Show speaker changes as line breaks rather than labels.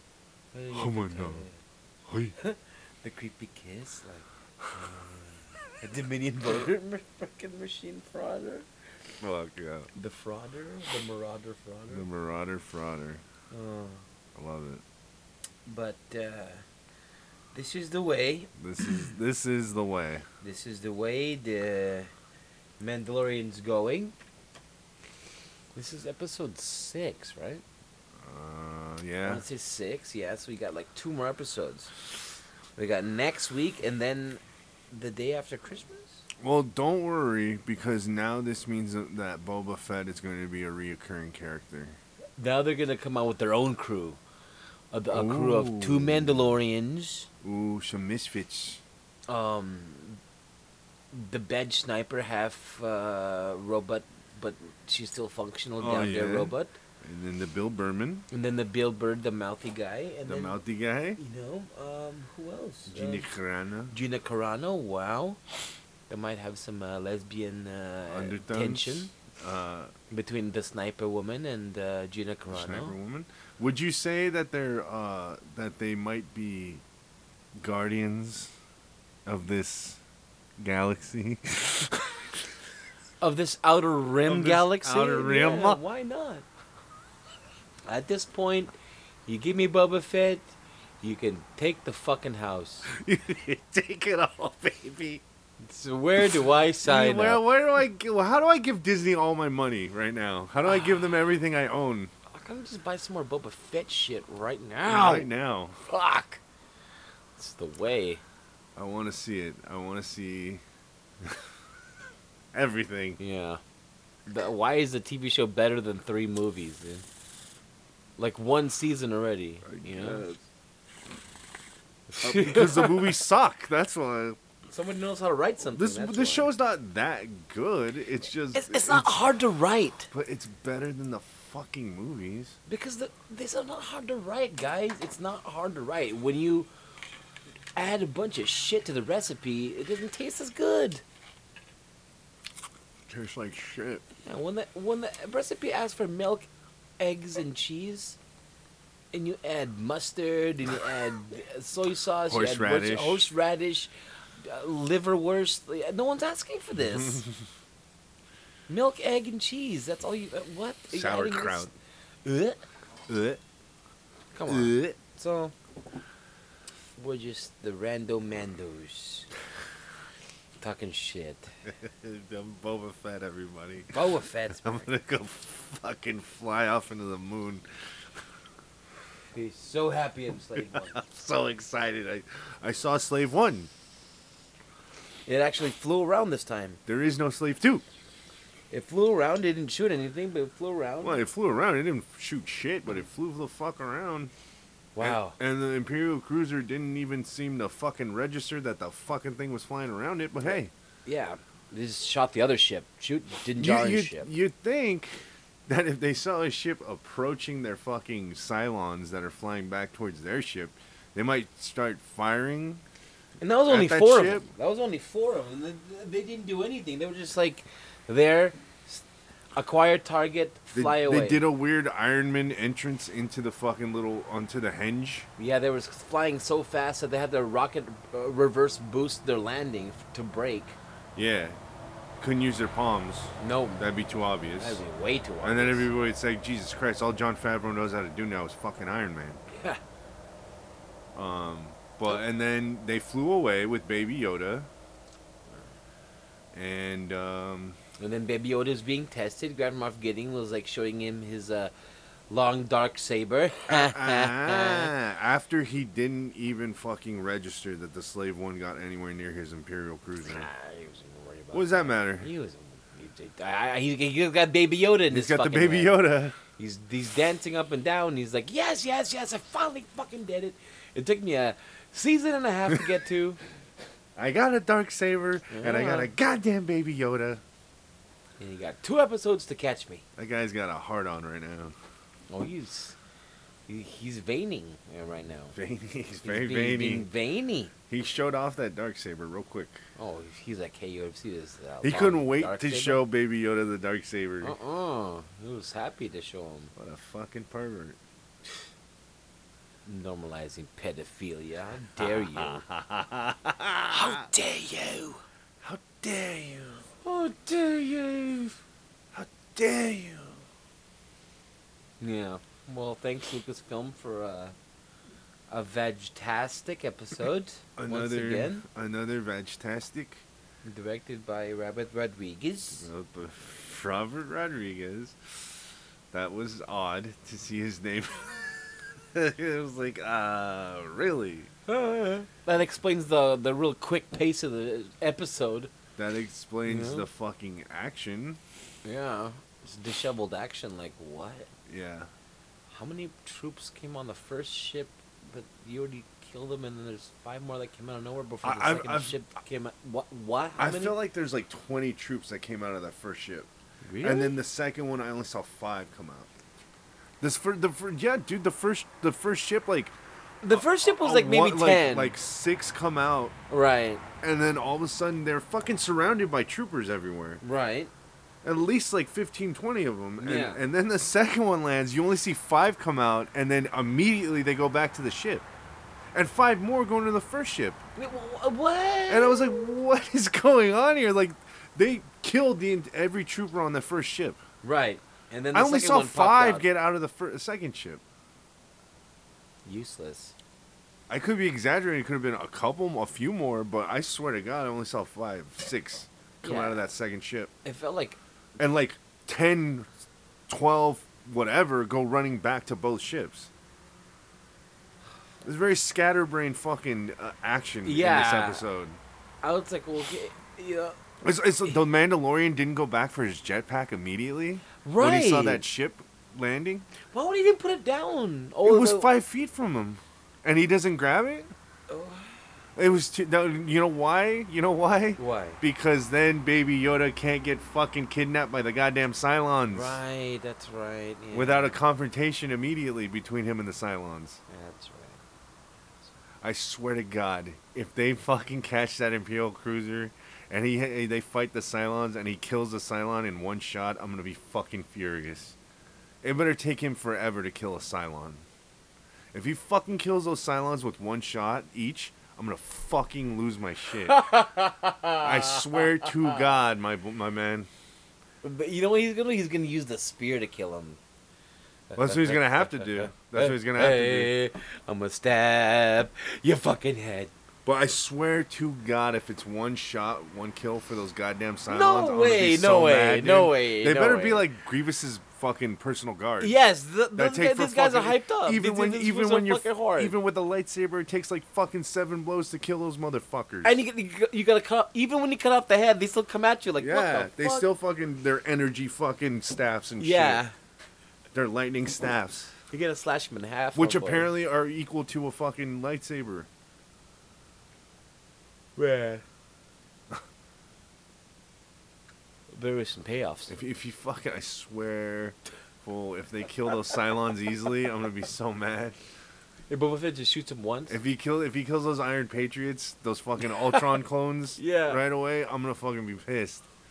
Oh my no. Hey.
The creepy kiss, like uh, a Dominion voter, ma- fucking machine frauder,
Fuck yeah.
the frauder, the marauder
The
frauder.
Marauder Frauder.
Uh,
I love it.
but uh, this is the way.
This is this is the way.
This is the way the Mandalorian's going. This is episode six, right?
Uh,
I
yeah.
want to say six, yeah. So we got like two more episodes. We got next week and then the day after Christmas.
Well, don't worry because now this means that- that Boba Fett is going to be a reoccurring character.
Now they're gonna come out with their own crew, a, a crew of two
Ooh.
Mandalorians.
Ooh, some misfits.
Um, the bed sniper half uh, robot, but she's still functional
Oh,
down there
yeah.
robot.
And then the Bill Burman,
And then the Bill Bird, the mouthy guy, and
the
then
mouthy guy,
you know um, who else?
Gina
Uh,
Carano.
Gina Carano. Wow, they might have some uh, lesbian uh,
Undertones.
tension.
Uh,
between the sniper woman and uh, Gina Carano.
Sniper Woman. Would you say that they're uh, that they might be guardians of this galaxy?
Of this Outer Rim
Of this
galaxy?
Outer Rim.
Yeah, why not? At this point, you give me Boba Fett, you can take the fucking house.
Take it all, baby.
So where do I sign
where,
up?
where do I? gi- How do I give Disney all my money right now? How do I give them everything I own
I can just buy some more Boba Fett shit right now.
right now?
Fuck. It's the way.
I want to see it. I want to see everything.
Yeah. The, why is the TV show better than three movies, dude? Like one season already, you know?
Uh, because the movies suck. That's why.
Someone knows how to write something.
This
that's
this
why.
show's not that good. It's just
It's, it's not hard to write
But it's better than the fucking movies.
because the, these are not hard to write, guys. It's not hard to write. When you add a bunch of shit to the recipe, it doesn't taste as good.
Tastes like shit.
Yeah, when the when the recipe asks for milk, eggs, and cheese, and you add mustard and you add uh, soy sauce, you add bunch of horseradish,
Horseradish.
uh, liverwurst. like, No one's asking for this. milk, egg, and cheese. That's all you. uh, What Are you adding this-
Sauerkraut.
Ugh.
Ugh.
Come on. So, we're just the rando mandos talking shit.
I'm Boba Fett, everybody.
Boba Fett's
I'm gonna go fucking fly off into the moon.
he's so happy in Slave One.
I'm so excited. I, I saw Slave One.
It actually flew around this time.
There is no Slave Two.
It flew around. It didn't shoot anything, but it flew around.
Well, it flew around. It didn't shoot shit, but it flew the fuck around.
Wow.
And, and the Imperial cruiser didn't even seem to fucking register that the fucking thing was flying around it. But hey,
Yeah. They just shot the other ship. Shoot, didn't
you
jar his
you
ship.
you think that if they saw a ship approaching their fucking Cylons that are flying back towards their ship, they might start firing.
And that was
At
only
that
four
ship?
of them. That was only four of them. They- They, didn't do anything. They were just like there, s- acquire target,
They,
fly
they
away.
did a weird Iron Man entrance into the fucking little onto the henge.
yeah, they were flying so fast that they had their rocket uh, reverse boost their landing f- to break.
Yeah, couldn't use their palms.
No,
That'd be too obvious.
that'd be way too.
And then
obvious.
everybody's like, Jesus Christ, all John Favreau knows how to do now is fucking Iron Man.
Yeah.
Um, but and then they flew away with Baby Yoda. And um,
And then Baby Yoda was being tested. Grand Moff Gideon was like showing him his uh, long dark saber.
ah, after he didn't even fucking register that the Slave One got anywhere near his Imperial cruiser,
Nah, he wasn't worried about
what does that matter?
He was. He, I- I- he, he's got Baby Yoda in
He's
his
got the
fucking
Baby
hand.
Yoda.
He's he's dancing up and down. He's like, yes, yes, yes. I finally fucking did it. It took me a season and a half to get to.
I got a dark saber, and I got
Yeah.
a goddamn Baby Yoda.
And he got two episodes to catch me.
That guy's got a heart on right now.
Oh, he's he, he's veining uh, right now.
Veiny, he's very
he's being-
veiny.
being veiny.
He showed off that dark saber real quick.
Oh, he's like, hey, you ever see this? Uh,
He
long
couldn't wait
dark
to
saber?"
show Baby Yoda the dark saber.
Uh-uh. He was happy to show him
What a fucking pervert!
normalizing pedophilia. How dare you? How dare you?
How dare you!
How dare you?
How dare you!
Yeah. Well, thanks Lucasfilm for uh, a vegetastic episode once
Another
again,
another vegetastic.
directed by Robert Rodriguez.
uh, b- Robert Rodriguez. That was odd to see his name. it was like, uh, really?
That explains the the real quick pace of the episode.
That explains
Yeah.
the fucking action.
Yeah. It's disheveled action. Like what?
Yeah.
How many troops came on the first ship? But you already killed them, and then there's five more that came out of nowhere before
I-
the
I've-
2nd
I've-
ship came. Out. What? What? How
I
many?
feel like there's like 20 troops that came out of that first ship.
really?
And then the second one, I only saw five come out. This for the fir- yeah, dude. The first the first ship like
the first ship was
a
like maybe
one-
ten.
like six come out,
right,
and then all of a sudden they're fucking surrounded by troopers everywhere.
right.
At least like 15, 20 of them. And,
Yeah.
and then the second one lands. You only see five come out, and then immediately they go back to the ship, and five more going to the first ship.
Wait, wh- wh- What?
And I was like, what is going on here? Like they killed the en- every trooper on the first ship.
Right. And then the
I only
second
saw
one popped
five
out.
get out of the fir- second ship.
useless.
I could be exaggerating. It could have been a couple, a few more, but I swear to God, I only saw five, six come
Yeah.
out of that second ship.
It felt like
And like 10, 12, whatever, go running back to both ships. It's very scatterbrained fucking uh, action
Yeah.
in this episode.
I was like, well, okay, you know,
It's, it's, the Mandalorian didn't go back for his jetpack immediately when he saw
Right.
that ship landing.
why would he didn't put it down?
it was
Oh, the-
five feet from him, and he doesn't grab it. It was too. no, You know why? You know why?
Why?
Because then Baby Yoda can't get fucking kidnapped by the goddamn Cylons
Right. That's right. Yeah.
without a confrontation immediately between him and the Cylons.
That's right.
I swear to God, if they fucking catch that Imperial cruiser and he they fight the Cylons and he kills the Cylon in one shot, I'm gonna be fucking furious. It better take him forever to kill a Cylon. If he fucking kills those Cylons with one shot each, I'm gonna fucking lose my shit. I swear to God, my my man.
But you know what he's gonna? do? He's gonna use the spear to kill him.
That's what he's gonna have to do. That's what he's gonna have to do.
Hey, I'm gonna stab your fucking head.
But I swear to God, if it's one shot, one kill for those goddamn Cylons,
No
I'm gonna be
way,
so
no
mad,
way,
dude.
no way,
They
no
better
way.
be like Grievous's fucking personal guard.
Yes, th-
That
those
take
guys,
for
these guys are
fucking-
hyped up.
Even
These-
when,
these
even
fools
when
are
you're,
fucking hard.
even with a lightsaber, it takes like fucking seven blows to kill those motherfuckers.
and you, you, you gotta cut. Even when you cut off the head, they still come at you like what
yeah,
the
they
fuck?
still fucking their energy fucking staffs and
yeah.
shit. Their lightning staffs,
You gotta slash them in half.
which
my boy.
apparently are equal to a fucking lightsaber.
Where? There was some payoffs.
If if you fucking, I swear, fool, if they kill those Cylons easily, I'm gonna be so mad.
Hey, Boba Fett just shoots him once.
If he kill if he kills those Iron Patriots, those fucking Ultron clones,
Yeah.
right away, I'm gonna fucking be pissed.